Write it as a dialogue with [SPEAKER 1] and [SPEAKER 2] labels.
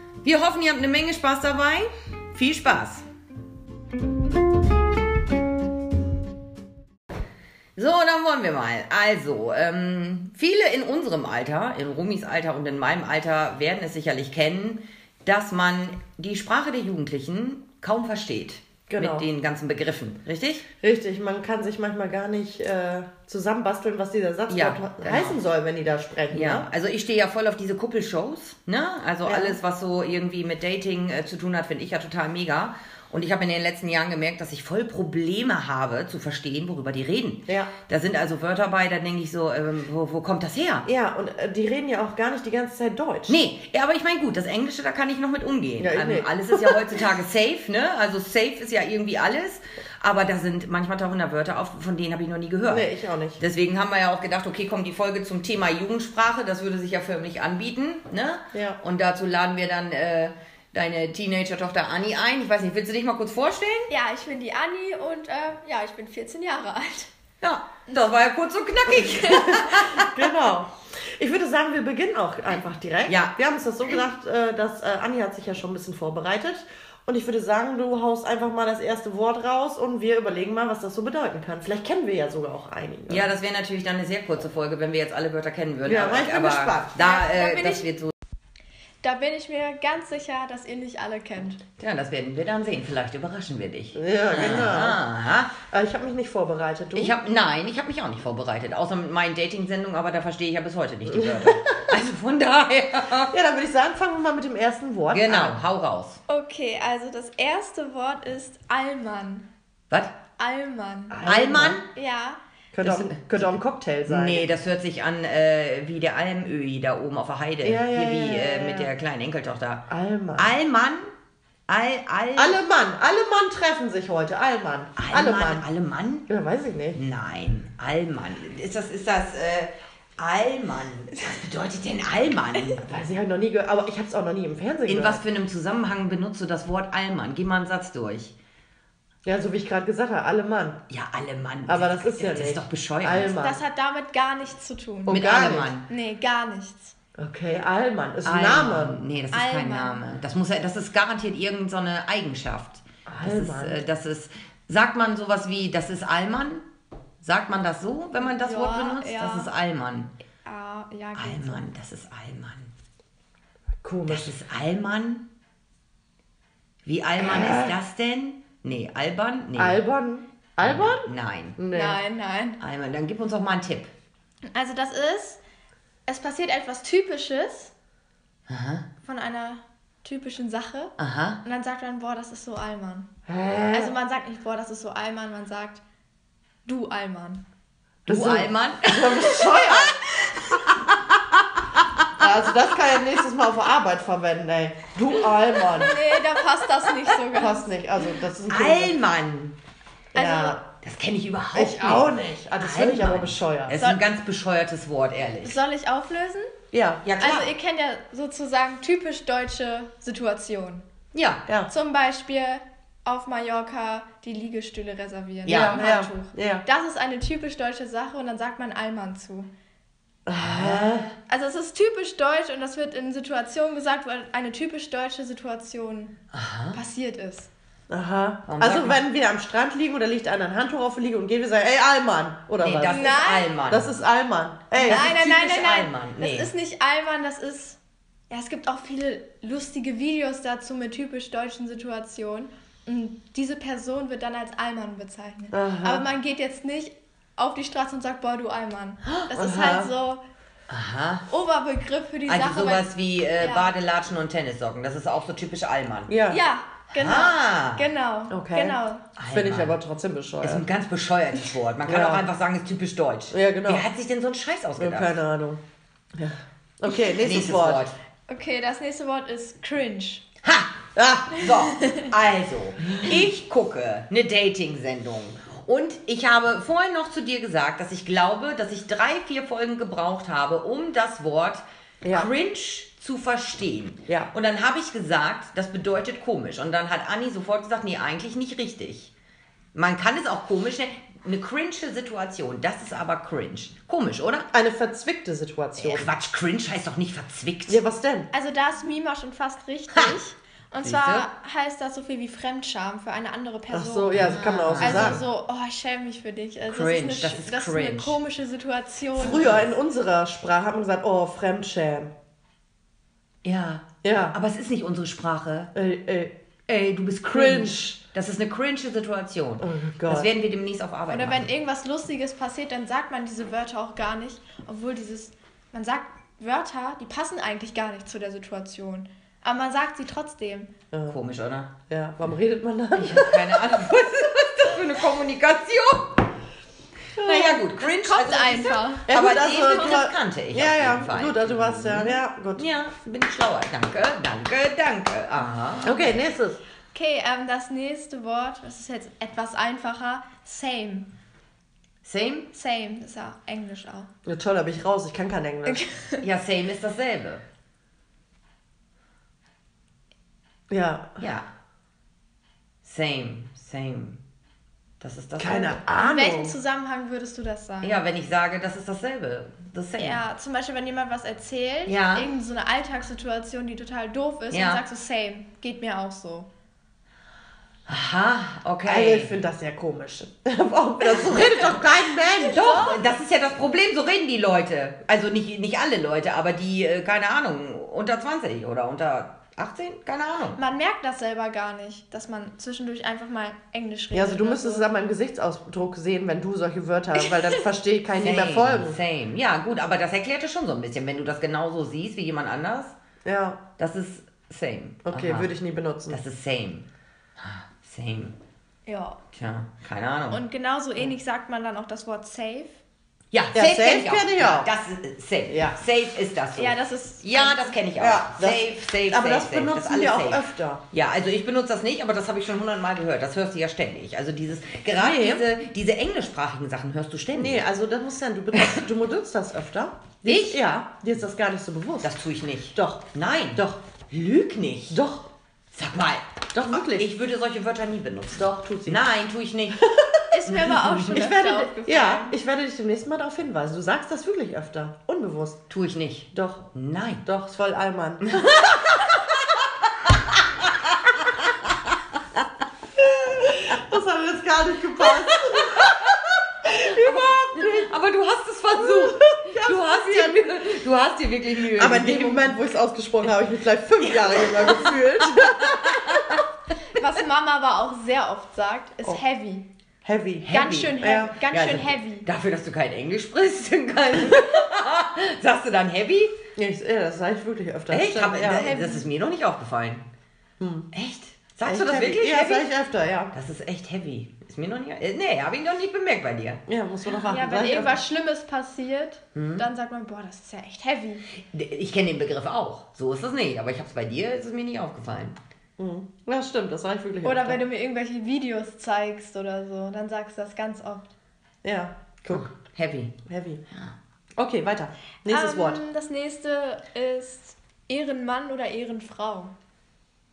[SPEAKER 1] wir hoffen, ihr habt eine Menge Spaß dabei. Viel Spaß! So, dann wollen wir mal. Also, ähm, viele in unserem Alter, in Rumis Alter und in meinem Alter werden es sicherlich kennen, dass man die Sprache der Jugendlichen kaum versteht.
[SPEAKER 2] Genau.
[SPEAKER 1] Mit den ganzen Begriffen, richtig?
[SPEAKER 2] Richtig, man kann sich manchmal gar nicht äh, zusammenbasteln, was dieser Satz
[SPEAKER 1] Ja,
[SPEAKER 2] überhaupt
[SPEAKER 1] genau.
[SPEAKER 2] heißen soll, wenn die da sprechen.
[SPEAKER 1] Ja,
[SPEAKER 2] Ne?
[SPEAKER 1] also ich stehe ja voll auf diese Kuppelshows, ne? Also
[SPEAKER 2] Ja.
[SPEAKER 1] alles, was so irgendwie mit Dating äh, zu tun hat, finde ich ja total mega. Und ich habe in den letzten Jahren gemerkt, dass ich voll Probleme habe zu verstehen, worüber die reden.
[SPEAKER 2] Ja.
[SPEAKER 1] Da sind also Wörter bei, da denke ich so, ähm, wo, wo kommt das her?
[SPEAKER 2] Ja, und äh, die reden ja auch gar nicht die ganze Zeit Deutsch.
[SPEAKER 1] Nee, ja, aber ich meine, gut, das Englische, da kann ich noch mit umgehen.
[SPEAKER 2] Ja, ich
[SPEAKER 1] ähm,
[SPEAKER 2] nicht.
[SPEAKER 1] alles ist ja heutzutage safe, ne? Also safe ist ja irgendwie alles. Aber da sind manchmal tauchen da Wörter auf, von denen habe ich noch nie gehört.
[SPEAKER 2] Nee, ich auch nicht.
[SPEAKER 1] Deswegen haben wir ja auch gedacht, okay, komm, die Folge zum Thema Jugendsprache, das würde sich ja förmlich anbieten. Ne?
[SPEAKER 2] Ja.
[SPEAKER 1] Und dazu laden wir dann äh, deine Teenager-Tochter Anni ein. Ich weiß nicht, willst du dich mal kurz vorstellen?
[SPEAKER 3] Ja, ich bin die Anni und äh, ja, ich bin 14 Jahre alt.
[SPEAKER 1] Ja, das war ja kurz und knackig.
[SPEAKER 2] Genau. Ich würde sagen, wir beginnen auch einfach direkt.
[SPEAKER 1] Ja.
[SPEAKER 2] Wir haben uns das so gedacht, äh, dass äh, Anni hat sich ja schon ein bisschen vorbereitet. Und ich würde sagen, du haust einfach mal das erste Wort raus und wir überlegen mal, was das so bedeuten kann. Vielleicht kennen wir ja sogar auch einige.
[SPEAKER 1] ja, das wäre natürlich dann eine sehr kurze Folge, wenn wir jetzt alle Wörter kennen würden.
[SPEAKER 2] Ja, aber ich bin gespannt.
[SPEAKER 1] Da,
[SPEAKER 3] Ja,
[SPEAKER 1] äh,
[SPEAKER 3] da bin
[SPEAKER 1] das
[SPEAKER 3] ich-
[SPEAKER 1] wird so.
[SPEAKER 3] Da bin ich mir ganz sicher, dass ihr nicht alle kennt.
[SPEAKER 1] Ja, das werden wir dann sehen. Vielleicht überraschen wir dich.
[SPEAKER 2] Ja, genau.
[SPEAKER 1] Aha.
[SPEAKER 2] Äh, ich habe mich nicht vorbereitet. Du?
[SPEAKER 1] Ich habe nein, ich habe mich auch nicht vorbereitet, außer mit meinen Dating-Sendungen, aber da verstehe ich ja bis heute nicht die Wörter. also von daher.
[SPEAKER 2] ja, dann würde ich sagen, fangen wir mal mit dem ersten Wort an.
[SPEAKER 1] Genau, hau raus.
[SPEAKER 3] Okay, also das erste Wort ist Allmann.
[SPEAKER 1] Was?
[SPEAKER 3] Allmann.
[SPEAKER 1] Allmann?
[SPEAKER 3] Ja,
[SPEAKER 2] Könnte,
[SPEAKER 1] Das-
[SPEAKER 2] auch, könnte auch ein Cocktail sein.
[SPEAKER 1] Nee, das hört sich an äh, wie der Almöhi da oben auf der Heide.
[SPEAKER 2] Ja, ja,
[SPEAKER 1] Hier wie
[SPEAKER 2] ja,
[SPEAKER 1] äh,
[SPEAKER 2] ja,
[SPEAKER 1] mit
[SPEAKER 2] ja.
[SPEAKER 1] der kleinen Enkeltochter.
[SPEAKER 2] Allmann.
[SPEAKER 1] Allmann? All, all,
[SPEAKER 2] alle Mann, alle Mann treffen sich heute. Allmann. Alle Mann.
[SPEAKER 1] Allemann?
[SPEAKER 2] Ja, weiß ich nicht.
[SPEAKER 1] Nein, Allmann. Ist das, ist das, äh, Allmann? Was bedeutet denn Allmann?
[SPEAKER 2] Weiß ich, habe noch nie gehört. Aber ich habe es auch noch nie im Fernsehen
[SPEAKER 1] In
[SPEAKER 2] gehört.
[SPEAKER 1] was für einem Zusammenhang benutzt du das Wort Allmann? Geh mal einen Satz durch.
[SPEAKER 2] Ja, so wie ich gerade gesagt habe, alle Mann.
[SPEAKER 1] Ja, Allemann.
[SPEAKER 2] Aber das ist ja
[SPEAKER 1] Das
[SPEAKER 2] nicht.
[SPEAKER 1] ist doch bescheuert.
[SPEAKER 2] Allmann.
[SPEAKER 3] das hat damit gar nichts zu tun.
[SPEAKER 2] Oh.
[SPEAKER 1] Mit
[SPEAKER 2] gar
[SPEAKER 1] Allemann.
[SPEAKER 3] Nee, gar nichts.
[SPEAKER 2] Okay, Allmann ist ein
[SPEAKER 1] Alman.
[SPEAKER 2] Name.
[SPEAKER 1] Nee, das ist kein
[SPEAKER 3] Alman.
[SPEAKER 1] Name. Das, muss, ja- das ist garantiert irgendeine so eine Eigenschaft. Das ist,
[SPEAKER 2] Alman.
[SPEAKER 1] äh, das ist, sagt man sowas wie, das ist Allmann? Sagt man das so, wenn man das
[SPEAKER 3] Ja,
[SPEAKER 1] Wort benutzt?
[SPEAKER 3] ja.
[SPEAKER 1] Das ist Allmann.
[SPEAKER 3] Ah, ja, geht so.
[SPEAKER 1] Allmann, das ist Allmann.
[SPEAKER 2] Komisch.
[SPEAKER 1] Das ist Allmann? Wie Allmann ist das denn? Nee, Alban? Nee.
[SPEAKER 2] Albern. Albern?
[SPEAKER 1] Nein.
[SPEAKER 2] Nee.
[SPEAKER 3] Nein, nein.
[SPEAKER 1] Allmann, dann gib uns doch mal einen Tipp.
[SPEAKER 3] Also das ist, es passiert etwas Typisches
[SPEAKER 1] Aha,
[SPEAKER 3] von einer typischen Sache.
[SPEAKER 1] aha.
[SPEAKER 3] Und dann sagt man, boah, das ist so Allmann.
[SPEAKER 2] Hä?
[SPEAKER 3] Also man sagt nicht, boah, das ist so Allmann, man sagt, du Allmann.
[SPEAKER 1] Du
[SPEAKER 2] Das ist-
[SPEAKER 1] Allmann?
[SPEAKER 2] Ja, bescheuert. also das kann ich nächstes Mal auf der Arbeit verwenden, ey. Du Allmann.
[SPEAKER 3] Nee, da passt das nicht so ganz.
[SPEAKER 2] Passt nicht. Also das ist ein komisches-
[SPEAKER 1] Allmann.
[SPEAKER 3] Also-
[SPEAKER 2] ja.
[SPEAKER 1] Das kenne ich überhaupt
[SPEAKER 2] Ich auch nicht. Also das finde ich aber
[SPEAKER 1] Allmann.
[SPEAKER 2] bescheuert.
[SPEAKER 1] Das ist ein ganz bescheuertes Wort, ehrlich.
[SPEAKER 3] Also, Soll ich auflösen?
[SPEAKER 2] ja, ja.
[SPEAKER 1] klar.
[SPEAKER 3] Also ihr kennt ja sozusagen typisch deutsche Situationen.
[SPEAKER 1] ja.
[SPEAKER 2] Ja.
[SPEAKER 3] Zum Beispiel auf Mallorca die Liegestühle reservieren.
[SPEAKER 1] Ja,
[SPEAKER 3] mit dem
[SPEAKER 2] ja,
[SPEAKER 3] Handtuch.
[SPEAKER 2] ja.
[SPEAKER 3] Das ist eine typisch deutsche Sache und dann sagt man Allmann zu. Also es ist typisch deutsch und das wird in Situationen gesagt, wo eine typisch deutsche Situation passiert ist.
[SPEAKER 2] Aha.
[SPEAKER 1] Warum
[SPEAKER 2] also
[SPEAKER 1] sagt man-
[SPEAKER 2] wenn wir am Strand liegen oder liegt einer ein Handtuch auf der Liege und gehen wir sagen, ey Allmann oder
[SPEAKER 1] Nee,
[SPEAKER 2] was?
[SPEAKER 1] das ist
[SPEAKER 3] Nein.
[SPEAKER 1] Allmann.
[SPEAKER 2] das ist Allmann. Ey,
[SPEAKER 1] Das ist
[SPEAKER 3] nein, nein, nein,
[SPEAKER 1] typisch
[SPEAKER 3] nein, nein.
[SPEAKER 1] Allmann. Nee.
[SPEAKER 3] Das ist nicht Allmann, das ist. Ja, es gibt auch viele lustige Videos dazu mit typisch deutschen Situationen. Und diese Person wird dann als Allmann bezeichnet.
[SPEAKER 2] Aha.
[SPEAKER 3] Aber man geht jetzt nicht auf die Straße und sagt, boah, du Allmann. Das ist
[SPEAKER 2] Aha.
[SPEAKER 3] halt so
[SPEAKER 1] Aha.
[SPEAKER 3] Oberbegriff für die
[SPEAKER 1] Also
[SPEAKER 3] Sache. weil-
[SPEAKER 1] sowas wie äh,
[SPEAKER 3] Ja.
[SPEAKER 1] Badelatschen und Tennissocken. Das ist auch so typisch Allmann.
[SPEAKER 2] ja.
[SPEAKER 3] Ja, genau.
[SPEAKER 1] Ah.
[SPEAKER 3] Genau.
[SPEAKER 2] Okay.
[SPEAKER 3] Genau.
[SPEAKER 2] Finde ich
[SPEAKER 1] Allmann.
[SPEAKER 2] aber trotzdem
[SPEAKER 1] Das ist
[SPEAKER 2] bescheuert.
[SPEAKER 1] ein ganz bescheuertes Wort. Man kann
[SPEAKER 2] Ja.
[SPEAKER 1] auch einfach sagen, es ist typisch deutsch.
[SPEAKER 2] Ja, genau.
[SPEAKER 1] Wer hat sich denn so einen Scheiß
[SPEAKER 2] Ja,
[SPEAKER 1] ausgedacht?
[SPEAKER 2] keine Ahnung. Ja. Okay, nächstes, Wort.
[SPEAKER 3] Okay, das nächste Wort ist cringe.
[SPEAKER 1] Ha! Ah, so, also, ich gucke eine Dating-Sendung. Und ich habe vorhin noch zu dir gesagt, dass ich glaube, dass ich drei, vier Folgen gebraucht habe, um das Wort
[SPEAKER 2] Ja.
[SPEAKER 1] cringe zu verstehen.
[SPEAKER 2] Ja.
[SPEAKER 1] Und dann habe ich gesagt, das bedeutet komisch. Und dann hat Anni sofort gesagt, nee, eigentlich nicht richtig. Man kann es auch komisch nennen. Eine cringe Situation, das ist aber cringe. Komisch, oder?
[SPEAKER 2] Eine verzwickte Situation.
[SPEAKER 1] Quatsch, cringe heißt doch nicht verzwickt.
[SPEAKER 2] Ja, was denn?
[SPEAKER 3] Also da ist Mima schon fast richtig. Und
[SPEAKER 1] Siehste?
[SPEAKER 3] zwar heißt das so viel wie Fremdscham für eine andere
[SPEAKER 2] Ach
[SPEAKER 3] Person.
[SPEAKER 2] so, ja, das kann man auch so sagen.
[SPEAKER 3] Also so, oh, ich schäme mich für dich. Also
[SPEAKER 1] Cringe,
[SPEAKER 3] das ist eine,
[SPEAKER 1] das ist
[SPEAKER 3] das ist eine
[SPEAKER 1] cringe.
[SPEAKER 3] komische Situation.
[SPEAKER 2] Früher in unserer Sprache hat man gesagt, oh, Fremdschämen.
[SPEAKER 1] Ja.
[SPEAKER 2] Ja.
[SPEAKER 1] Aber es ist nicht unsere Sprache.
[SPEAKER 2] Ey, ey.
[SPEAKER 1] Ey, du bist
[SPEAKER 2] Cringe.
[SPEAKER 1] cringe. Das ist eine cringe Situation.
[SPEAKER 2] Oh Gott.
[SPEAKER 1] Das werden wir demnächst auf Arbeit
[SPEAKER 3] Oder
[SPEAKER 1] machen.
[SPEAKER 3] wenn irgendwas Lustiges passiert, dann sagt man diese Wörter auch gar nicht. Obwohl dieses, man sagt Wörter, die passen eigentlich gar nicht zu der Situation. Aber man sagt sie trotzdem.
[SPEAKER 1] Äh, Komisch, oder?
[SPEAKER 2] Ja, warum redet man dann?
[SPEAKER 1] Ich habe keine Ahnung, was ist das für eine Kommunikation? Naja, gut, cringe.
[SPEAKER 3] Kommt
[SPEAKER 1] also,
[SPEAKER 3] einfach.
[SPEAKER 2] Ja,
[SPEAKER 1] aber
[SPEAKER 2] gut, also,
[SPEAKER 1] den Begriff
[SPEAKER 2] du war-
[SPEAKER 1] kannte ich
[SPEAKER 2] Ja,
[SPEAKER 1] auf
[SPEAKER 2] ja,
[SPEAKER 1] jeden Fall.
[SPEAKER 2] gut, also du warst ja, ja, gut.
[SPEAKER 1] Ja, bin ich schlauer. Danke, danke, danke. Aha.
[SPEAKER 2] Okay, nächstes.
[SPEAKER 3] Okay, ähm, das nächste Wort, das ist jetzt etwas einfacher. Same.
[SPEAKER 1] Same?
[SPEAKER 3] Same, das ist ja Englisch auch.
[SPEAKER 2] Ja, toll, da bin ich raus, ich kann kein Englisch.
[SPEAKER 1] Ja, same ist dasselbe.
[SPEAKER 2] Ja,
[SPEAKER 1] Ja. Same, same. Das ist dasselbe.
[SPEAKER 2] keine
[SPEAKER 3] In welchem
[SPEAKER 2] Ahnung.
[SPEAKER 3] Zusammenhang würdest du das sagen?
[SPEAKER 1] Ja, wenn ich sage, das ist dasselbe. The same.
[SPEAKER 3] Ja, zum Beispiel, wenn jemand was erzählt,
[SPEAKER 1] Ja.
[SPEAKER 3] irgendeine so eine Alltagssituation, die total doof ist,
[SPEAKER 1] Ja.
[SPEAKER 3] und sagst du, same, geht mir auch so.
[SPEAKER 1] Aha, okay.
[SPEAKER 2] Also, ich finde das sehr komisch. Warum das so redet doch kein Mensch.
[SPEAKER 1] Doch, das ist ja das Problem, so reden die Leute. Also nicht, nicht alle Leute, aber die, äh, keine Ahnung, unter 20 oder unter 18, keine Ahnung.
[SPEAKER 3] Man merkt das selber gar nicht, dass man zwischendurch einfach mal Englisch redet.
[SPEAKER 2] Ja, also du
[SPEAKER 3] oder
[SPEAKER 2] müsstest
[SPEAKER 3] so.
[SPEAKER 2] es an meinem Gesichtsausdruck sehen, wenn du solche Wörter, weil dann verstehe kann ich nicht
[SPEAKER 1] Same,
[SPEAKER 2] mehr folgen.
[SPEAKER 1] Same. Ja, gut, aber das erklärte schon so ein bisschen, wenn du das genauso siehst wie jemand anders.
[SPEAKER 2] Ja,
[SPEAKER 1] Das ist same.
[SPEAKER 2] okay, würde ich nie benutzen.
[SPEAKER 1] Das ist same. Same.
[SPEAKER 3] Ja.
[SPEAKER 1] Tja, keine Ahnung.
[SPEAKER 3] Und genauso ähnlich sagt man dann auch das Wort safe.
[SPEAKER 1] ja,
[SPEAKER 2] Ja,
[SPEAKER 1] safe,
[SPEAKER 2] safe
[SPEAKER 1] kenn ich auch.
[SPEAKER 2] kenn ich
[SPEAKER 1] Ja,
[SPEAKER 2] auch.
[SPEAKER 1] Das ist äh, safe.
[SPEAKER 2] Ja.
[SPEAKER 1] Safe ist das so.
[SPEAKER 3] Ja, das ist.
[SPEAKER 1] Ja, das kenne ich auch.
[SPEAKER 2] Ja, das-
[SPEAKER 1] safe, safe,
[SPEAKER 2] aber
[SPEAKER 1] safe.
[SPEAKER 2] das
[SPEAKER 1] safe.
[SPEAKER 2] benutzen
[SPEAKER 1] alles
[SPEAKER 2] wir auch
[SPEAKER 1] safe.
[SPEAKER 2] öfter.
[SPEAKER 1] Ja, also ich benutze das nicht, aber das habe ich schon hundertmal gehört. Das hörst du ja ständig. Also dieses, gerade
[SPEAKER 2] Nee.
[SPEAKER 1] diese, diese englischsprachigen Sachen hörst du ständig.
[SPEAKER 2] Nee, also das muss sein, du benutzt, du benutzt das öfter.
[SPEAKER 1] Ich?
[SPEAKER 2] Ja, dir ist das gar nicht so bewusst.
[SPEAKER 1] Das tue ich nicht.
[SPEAKER 2] Doch.
[SPEAKER 1] Nein. Doch. Lüg nicht.
[SPEAKER 2] Doch,
[SPEAKER 1] Sag mal.
[SPEAKER 2] doch, wirklich.
[SPEAKER 1] Ich würde solche Wörter nie benutzen.
[SPEAKER 2] Doch, tut sie.
[SPEAKER 1] Nein, tue ich nicht.
[SPEAKER 3] Ist mir aber auch schon
[SPEAKER 2] ich
[SPEAKER 3] öfter
[SPEAKER 2] werde,
[SPEAKER 3] aufgefallen.
[SPEAKER 2] ja, ich werde dich demnächst mal darauf hinweisen. Du sagst das wirklich öfter. Unbewusst.
[SPEAKER 1] tue ich nicht.
[SPEAKER 2] Doch,
[SPEAKER 1] Nein.
[SPEAKER 2] doch, ist voll Allmann. das hat mir jetzt gar nicht gepasst.
[SPEAKER 1] Aber du hast es versucht. Du hast, dir, Mühe- du hast dir wirklich Mühe
[SPEAKER 2] Aber in dem
[SPEAKER 1] gegeben.
[SPEAKER 2] Moment, wo ich es ausgesprochen habe, habe ich mich gleich fünf Jahre jünger gefühlt.
[SPEAKER 3] Was Mama aber auch sehr oft sagt, ist
[SPEAKER 2] Oh.
[SPEAKER 3] heavy.
[SPEAKER 2] Heavy.
[SPEAKER 3] Ganz schön heavy.
[SPEAKER 2] Ja.
[SPEAKER 3] Ganz
[SPEAKER 1] Ja,
[SPEAKER 3] schön
[SPEAKER 1] also
[SPEAKER 3] heavy.
[SPEAKER 1] Dafür, dass du kein Englisch sprichst. kein- Sagst du dann heavy?
[SPEAKER 2] Ja, ich, ja, das sage ich wirklich öfter.
[SPEAKER 1] Echt?
[SPEAKER 2] Stimmt,
[SPEAKER 1] Hab,
[SPEAKER 2] ja. Hm.
[SPEAKER 1] äh, Das ist mir noch nicht aufgefallen. Echt? Sagst
[SPEAKER 2] Echt
[SPEAKER 1] du das
[SPEAKER 2] heavy.
[SPEAKER 1] wirklich?
[SPEAKER 2] Ja,
[SPEAKER 1] heavy?
[SPEAKER 2] sage ich öfter, ja.
[SPEAKER 1] Das ist echt heavy. Ist mir noch nicht. äh, Nee, habe ich noch nicht bemerkt bei dir.
[SPEAKER 2] Ja, muss man noch achten.
[SPEAKER 3] Ja,
[SPEAKER 2] sag
[SPEAKER 3] wenn
[SPEAKER 2] ich also. Hm. öfter.
[SPEAKER 3] irgendwas Schlimmes passiert, dann sagt man, boah, das ist ja echt heavy.
[SPEAKER 1] D- Ich kenne den Begriff auch. So ist das nicht. Aber ich habe es bei dir, ist es mir nicht aufgefallen.
[SPEAKER 2] ja, stimmt, das sage ich wirklich
[SPEAKER 3] Oder
[SPEAKER 2] öfter.
[SPEAKER 3] wenn du mir irgendwelche Videos zeigst oder so, dann sagst du das ganz oft.
[SPEAKER 2] Ja, guck.
[SPEAKER 1] Heavy.
[SPEAKER 2] Heavy. Okay, weiter. Nächstes
[SPEAKER 3] Ähm,
[SPEAKER 2] Wort.
[SPEAKER 3] Das nächste ist Ehrenmann oder Ehrenfrau.